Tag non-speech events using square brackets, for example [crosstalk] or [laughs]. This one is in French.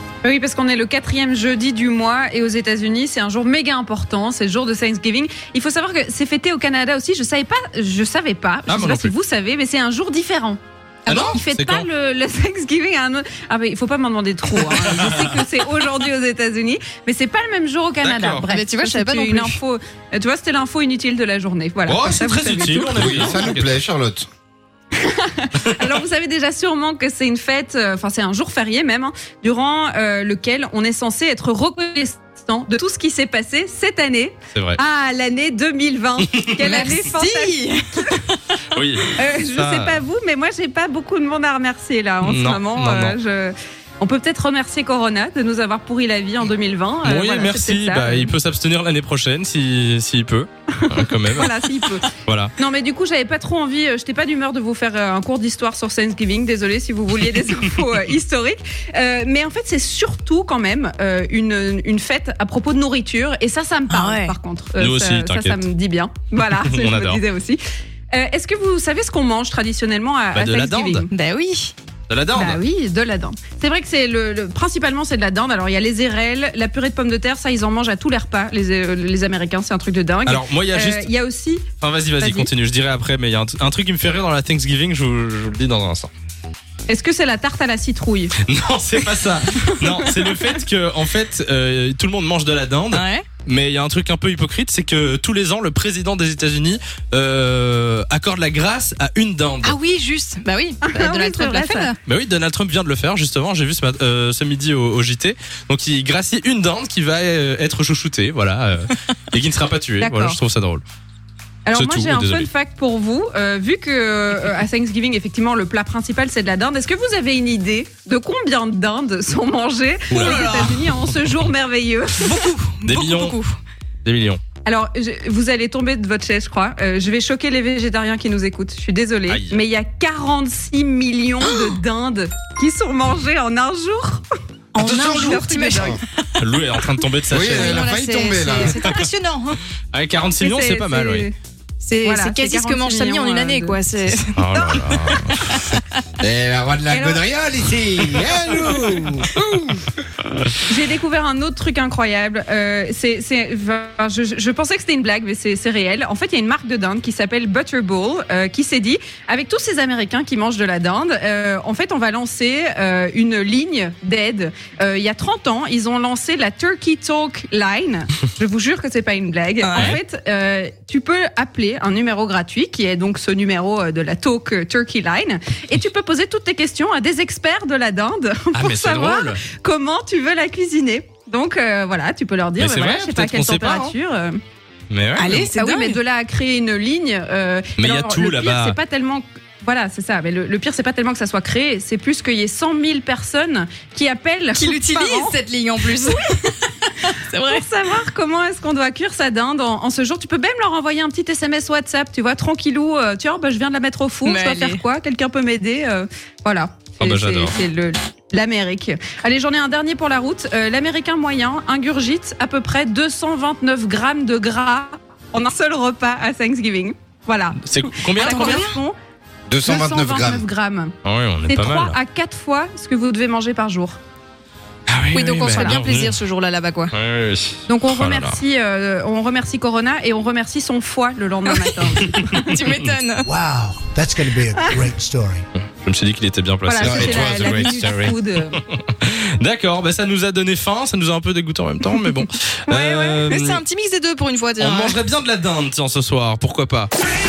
Oui, parce qu'on est le quatrième jeudi du mois et aux États-Unis, c'est un jour méga important, c'est le jour de Thanksgiving. Il faut savoir que c'est fêté au Canada aussi. Je savais pas, je savais Ah, pas. je moi sais non pas si plus. vous savez, mais c'est un jour différent. Ah bon Ils fêtent C'est pas quand le, le Thanksgiving à un autre. Ah mais il faut pas m'en demander trop. hein. [laughs] je sais que c'est aujourd'hui aux États-Unis, mais c'est pas le même jour au Canada. D'accord. Bref, Ah, Mais tu vois, je ça, savais pas c'était non une plus. info. euh, Tu vois, c'était l'info inutile de la journée. Voilà. Oh, Comme c'est ça, vous très savez utile, tout. on a Oui, vu. hein. ça nous plaît, Charlotte. Alors vous savez déjà sûrement que c'est une fête, euh, enfin c'est un jour férié même, hein, durant euh, lequel on est censé être reconnaissant de tout ce qui s'est passé cette année. C'est vrai. Ah, [laughs] l'année 2020. Quelle année fantastique. Oui. Euh, je sais Ça- pas vous, mais moi j'ai pas beaucoup de monde à remercier là en ce Non, moment. non, non. euh, je- On peut peut-être remercier Corona de nous avoir pourri la vie en 2020. Euh, Bon, oui, voilà, c'est merci. peut-être ça. Bah, il peut s'abstenir l'année prochaine si s'il [laughs] peut, Voilà, quand même. Voilà, s'il peut. Voilà. Non, mais du coup, j'avais pas trop envie, euh, j'étais pas d'humeur de vous faire euh, un cours d'histoire sur Thanksgiving. Désolée si vous vouliez des [laughs] infos euh, historiques. Euh, mais en fait, c'est surtout quand même euh, une, une fête à propos de nourriture. Et ça, ça me parle Ah ouais. par contre. Euh, Nous ça, aussi, ça, t'inquiète. ça me dit bien. [laughs] Voilà, c'est ce que je On adore. me disais aussi. Euh, Est-ce que vous savez ce qu'on mange traditionnellement à, Bah, à de la dinde. Thanksgiving Bah oui. De la dinde. Bah oui, de la dinde. C'est vrai que c'est le, le- principalement c'est de la dinde. Alors il y a les érelles, la purée de pommes de terre, ça ils en mangent à tous les repas. Les, euh, les Américains, c'est un truc de dingue. Alors moi, il y a Euh, juste. il y a aussi Enfin, vas-y, vas-y, vas-y. continue. Je dirai après, mais il y a un, t- un truc qui me fait rire dans la Thanksgiving. Je vous, je vous le dis dans un instant. [laughs] Est-ce que c'est la tarte à la citrouille Non, c'est pas ça. non, c'est le fait que, en fait, euh, tout le monde mange de la dinde. Ouais. Mais il y a un truc un peu hypocrite, c'est que tous les ans, le président des États-Unis euh, accorde la grâce à une dinde. Ah oui, juste. Bah oui. Bah, Ah oui, Donald c'est Trump l'a vrai, fait. ça. là. Bah oui, Donald Trump vient de le faire justement. J'ai vu ce, mat- euh, ce midi au, au JT. Donc il gracie une dinde qui va euh, être chouchoutée, voilà, euh, et qui ne sera pas tuée. D'accord. Voilà, je trouve ça drôle. Alors C'est moi tout, j'ai un désolé. fun fact pour vous. Euh, vu que euh, à Thanksgiving effectivement le plat principal c'est de la dinde, est-ce que vous avez une idée de combien de dindes sont mangées aux Oula. États-Unis en ce jour merveilleux Des Beaucoup, millions. beaucoup. Des millions. Alors je- vous allez tomber de votre chaise je crois. Euh, je vais choquer les végétariens qui nous écoutent. Je suis désolée, Aïe. mais il y a 46 [gasps] millions de dindes qui sont mangées en un jour. En Attention, un jour, Lourdes, t'imagines. Lourdes. Lou est en train de tomber de sa Oui, chaise. elle Non, a là, failli c'est- tomber, là. c'est- C'est impressionnant. hein. Avec 46 millions, c'est pas mal, [laughs] oui. C'est Voilà, c'est quasi ce c'est que mange 46 Samy en une millions, année, euh, quoi. C'est [laughs] Oh là là. Et Eh, la roi de la Alors- gaudriole ici. Eh, [laughs] Allô. J'ai découvert un autre truc incroyable. Euh, c'est, c'est- enfin, je, je pensais que c'était une blague, mais c'est, c'est réel. En fait, il y a une marque de dinde qui s'appelle Butter Bowl euh, qui s'est dit, avec tous ces Américains qui mangent de la dinde, euh, en fait, on va lancer euh, une ligne d'aide. Euh, il y a 30 ans, ils ont lancé la Turkey Talk [laughs] Line. Je vous jure que c'est pas une blague. En Ouais. fait, euh, tu peux appeler un numéro gratuit qui est donc ce numéro euh, de la Talk euh, Turkey Line et tu peux poser toutes tes questions à des experts de la dinde [laughs] pour Ah, mais c'est savoir drôle. comment tu veux la cuisiner. Donc euh, voilà, tu peux leur dire, Mais bah c'est voilà, vrai, je sais pas à peut-être quelle qu'on sait pas, hein. température. euh. Mais ouais. Allez, c'est Ah oui, mais dingue. de là à créer une ligne. euh, Mais il y a alors, tout le pire, là-bas. C'est pas tellement. Voilà, c'est ça. Mais le, le pire, c'est pas tellement que ça soit créé, c'est plus qu'il y ait 100 000 personnes qui appellent. Qui [laughs] par l'utilise, an cette ligne en plus. [laughs] C'est vrai. Pour savoir comment est-ce qu'on doit cuire sa dinde en, en ce jour, tu peux même leur envoyer un petit SMS WhatsApp, tu vois, tranquillou. euh, Tiens, bah, je viens de la mettre au four, Mais je dois allez. faire quoi Quelqu'un peut m'aider Euh, Voilà. Ah bah, C'est- j'adore. C'est c'est le- l'Amérique. Allez, j'en ai un dernier pour la route. Euh, L'Américain moyen ingurgite à peu près 229 grammes de gras en un seul repas à Thanksgiving. Voilà. C'est combien Ça là, combien correspond 229 grammes. grammes. Ah ouais, on est C'est pas 3 mal. à 4 fois ce que vous devez manger par jour. Ah Oui, donc on se bah, fait bien bienvenue. plaisir ce jour-là, là-bas, quoi. Ouais, ouais. Donc on Oh là là. remercie, euh, on remercie Corona et on remercie son foie le lendemain matin. [laughs] Tu [laughs] m'étonnes. Wow, that's going to be a great story. Je me suis dit qu'il était bien placé. voilà, it c'était was la, a la great minute story. food. D'accord, bah ça nous a donné faim, ça nous a un peu dégoûté en même temps, mais [laughs] bon. Euh, Mais c'est un hein. petit mix des deux pour une fois, on tiens. mangerait bien de la dinde tiens, ce soir, pourquoi pas